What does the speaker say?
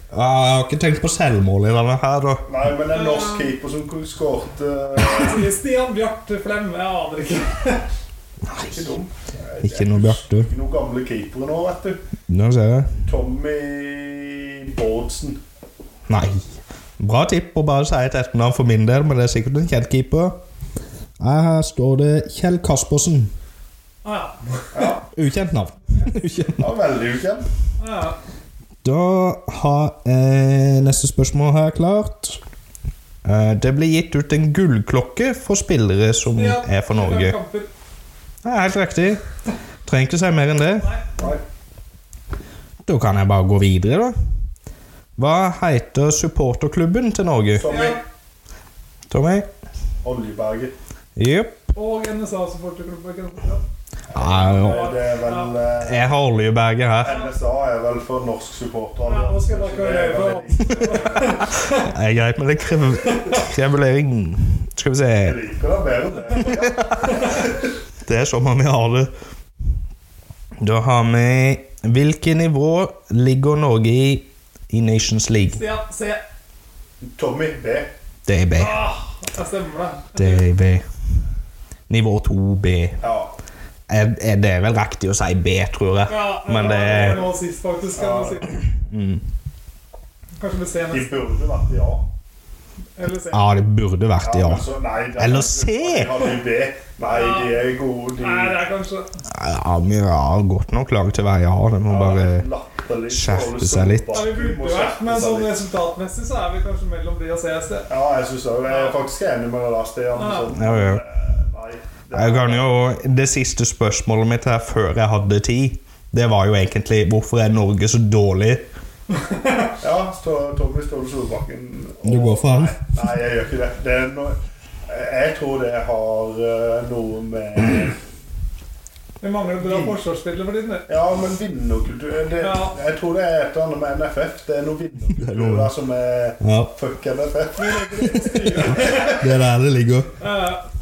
Ja, Jeg har ikke tenkt på selvmål i denne her, da. nei, men en norsk keeper som skåret eh, Stian Bjarte Flem, jeg aner ikke. Nei, ikke dum. Ikke noe Bjarte. Ikke noen gamle keepere nå, vet du. Nå ser jeg. Tommy Bårdsen. Nei. Bra tipp å bare si et etternavn for min del, men det er sikkert en kjent keeper. Eh, Her står det Kjell Kaspersen. Ah, ja. Ukjent navn. Ukjent. Ja, veldig ukjent. Ah, ja. Da har jeg neste spørsmål her klart. Eh, Det blir gitt ut en gullklokke for spillere som Ja, er for Norge. fem kamper. Det er helt riktig. Trenger ikke si mer enn det. Nei. Nei. Da kan jeg bare gå videre, da. Hva heter supporterklubben til Norge? Tommy Ja. Tommy? Oljeberget. Jepp. Og NSA-supporterklubb. ikke sant? Ja. Au. Og Det er vel eh, Jeg har oljeberget her. NSA er vel for norsk supporter. Ja, nå skal dere Så det er høre. vel litt- Det er greit, men det krever krevulering. Skal vi se Jeg liker det bedre enn det. Det er sånn vi har det. Da har vi Hvilket nivå ligger Norge i i Nations League? Se, ja, se. Tommy B. Det er B. Ah, jeg stemmer det. Det er B. Nivå 2B. Ja. Er, er det vel riktig å si B, tror jeg. Ja, Men det er er nå sist, faktisk. Kan Ja. man si. mm. Kanskje vi ser De neste. burde vært ja. Eller ser. Ja, det burde vært ja. men så- nei, det er- Eller C. Ja, de B. Nei, de er gode. De Nei, det er kanskje Ja, Vi har godt nok lag til å være ja. Det må bare latterlig. skjerpe seg litt. Ja, vi Du må burde vært, skjerpe men seg sånn litt. resultatmessig så er vi kanskje mellom de og CS. det. Ja, jeg synes også, jeg er faktisk enig med deg, Stian. Sånn, Ja, ja. eh, Nei, det Jeg kan jo, Det siste spørsmålet mitt her før jeg hadde tid, det var jo egentlig hvorfor er Norge så dårlig? Ja, Stå- Tommy Ståle Solbakken. Du går for han. Nei, jeg gjør ikke det. det er noe, jeg tror det har eh, noe med Vi mangler bra forsvarsspillere for tiden. det. Ja, men vinnerkultur eh, det, Ja. Jeg tror det er et eller annet med NFF. Det er noe Det er noe. vinnerkultur der som er Ja, Fuck NFF. det er der det ligger. Eh,